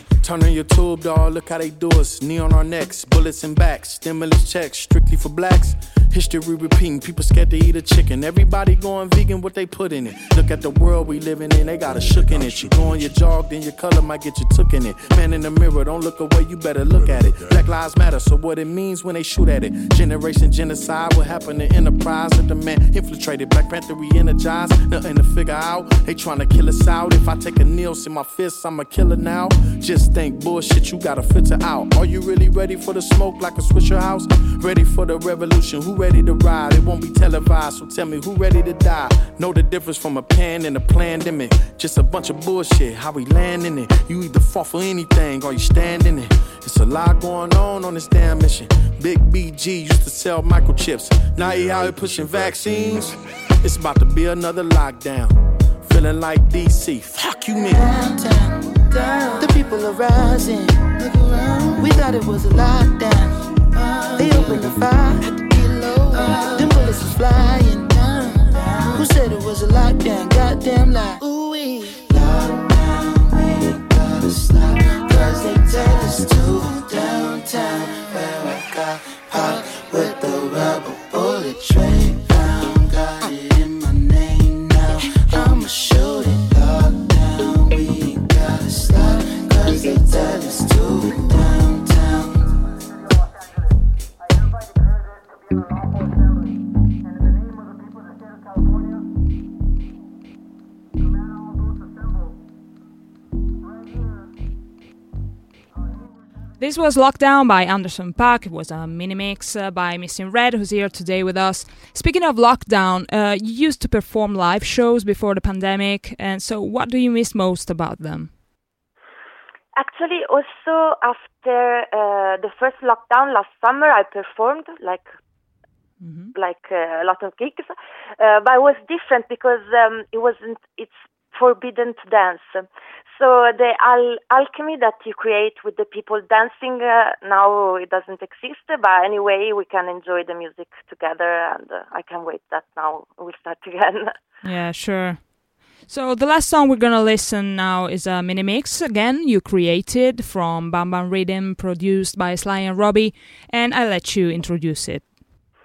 Turn on your tube, dog. Look how they do us. Knee on our necks, bullets and backs, stimulus checks, strictly for blacks. History repeating, people scared to eat a chicken. Everybody going vegan, what they put in it. Look at the world we living in, they got a shook in it. You go on your jog, then your color might get you took in it. Man in the mirror, don't look away, you better look at it. Black lives matter, so what it means when they shoot at it. Generation genocide, what happened to enterprise the man infiltrated. Black Panther re energized, nothing to figure out. They trying to kill us out. If I take a kneel, see my fists, I'm a killer now. Just think bullshit, you gotta filter out. Are you really ready for the smoke like a Swisher House? Ready for the revolution? Who ready to ride? It won't be televised, so tell me who ready to die? Know the difference from a pan and a pandemic. Just a bunch of bullshit, how we land in it. You either fall for anything or you stand in it. It's a lot going on on this damn mission. Big BG used to sell microchips. Now he out here pushing vaccines. It's about to be another lockdown. Feeling like DC. Fuck you, man. Down. The people are rising. We thought it was a lockdown. They opened the fire. Them bullets was flying. Down Who said it was a lockdown? Goddamn lie. Ooh wee. Lockdown, we ain't gotta stop. Cause they tell us to downtown. Where I got popped with the rubber bullet train. This was Lockdown by Anderson Paak. It was a mini mix uh, by Missing Red, who's here today with us. Speaking of lockdown, uh, you used to perform live shows before the pandemic, and so what do you miss most about them? Actually, also after uh, the first lockdown last summer, I performed like like uh, a lot of gigs, uh, but it was different because um, it wasn't. It's forbidden to dance. So the al- alchemy that you create with the people dancing uh, now it doesn't exist. But anyway, we can enjoy the music together, and uh, I can't wait that now we'll start again. Yeah, sure. So the last song we're gonna listen now is a mini mix again you created from Bam Bam Rhythm, produced by Sly and Robbie, and I'll let you introduce it.